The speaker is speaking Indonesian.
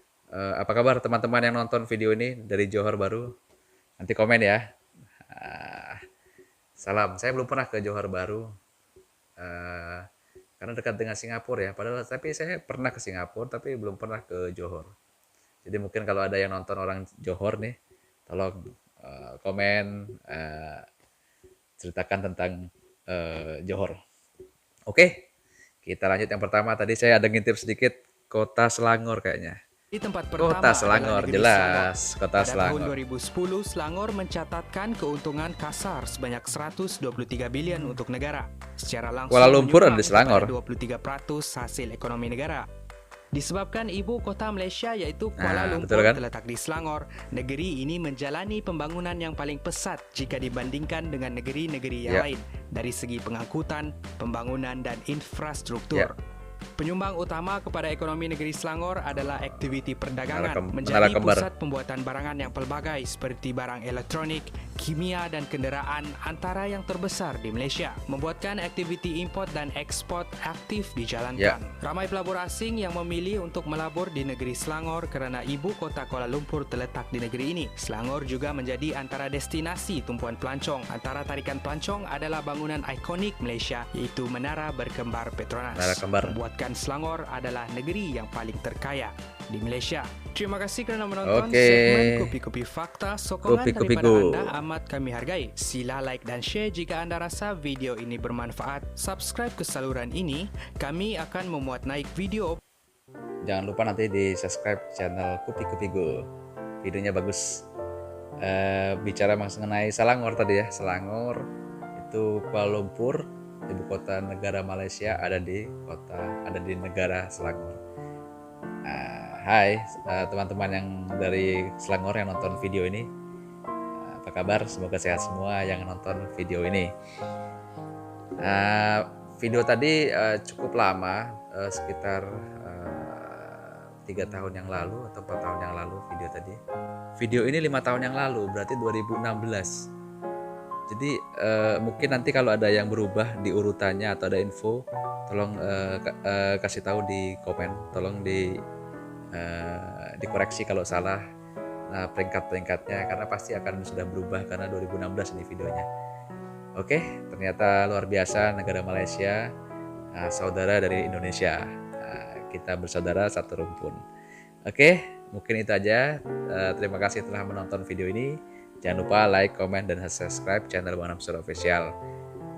Eh, apa kabar teman-teman yang nonton video ini dari Johor Baru? Nanti komen ya. Ah, salam. Saya belum pernah ke Johor Baru. Eh, karena dekat dengan Singapura ya. Padahal tapi saya pernah ke Singapura tapi belum pernah ke Johor. Jadi mungkin kalau ada yang nonton orang Johor nih, tolong eh, komen ceritakan tentang eh, Johor. Oke, kita lanjut yang pertama. Tadi saya ada ngintip sedikit kota Selangor kayaknya. Di tempat pertama Kota Selangor, jelas. Selangor. Kota Pada Selangor. tahun 2010, Selangor mencatatkan keuntungan kasar sebanyak 123 bilion untuk negara. Secara langsung Kuala Lumpur ada di Selangor. kepada 23% hasil ekonomi negara. Disebabkan ibu kota Malaysia iaitu Nah, Kuala Lumpur betul kan? terletak di Selangor, negeri ini menjalani pembangunan yang paling pesat jika dibandingkan dengan negeri-negeri yang Ya. lain dari segi pengangkutan, pembangunan dan infrastruktur. Ya. Penyumbang utama kepada ekonomi negeri Selangor adalah aktiviti perdagangan menjadi pusat pembuatan barangan yang pelbagai seperti barang elektronik, kimia dan kenderaan antara yang terbesar di Malaysia. Membuatkan aktiviti import dan ekspor aktif dijalankan. Ya. Ramai pelabur asing yang memilih untuk melabur di negeri Selangor kerana ibu kota Kuala Lumpur terletak di negeri ini. Selangor juga menjadi antara destinasi tumpuan pelancong. Antara tarikan pelancong adalah bangunan ikonik Malaysia iaitu Menara Berkembar Petronas. Menara Kembar. Membuatkan Selangor adalah negeri yang paling terkaya di Malaysia. Terima kasih kerana menonton Okey. segmen Kopi-Kopi Fakta. Sokongan Kopi-kopi daripada go. anda amat kami hargai. Sila like dan share jika anda rasa video ini bermanfaat. Subscribe ke saluran ini. Kami akan memuat naik video Jangan lupa nanti di subscribe channel Kupi Go. Videonya bagus. Eh, bicara mengenai Selangor tadi ya, Selangor itu Kuala Lumpur, ibu kota negara Malaysia ada di kota ada di negara Selangor. Eh, hai eh, teman-teman yang dari Selangor yang nonton video ini, apa kabar? Semoga sehat semua yang nonton video ini. Eh, video tadi eh, cukup lama, eh, sekitar tiga tahun yang lalu atau empat tahun yang lalu video tadi. Video ini lima tahun yang lalu, berarti 2016. Jadi eh, mungkin nanti kalau ada yang berubah di urutannya atau ada info, tolong ka- eh, kasih tahu di komen, tolong di eh, dikoreksi kalau salah nah, peringkat-peringkatnya karena pasti akan sudah berubah karena 2016 ini videonya. Oke, ternyata luar biasa negara Malaysia, ah, saudara dari Indonesia. Ah, kita bersaudara satu rumpun. Oke, mungkin itu aja. Uh, terima kasih telah menonton video ini. Jangan lupa like, comment, dan subscribe channel Bang Official.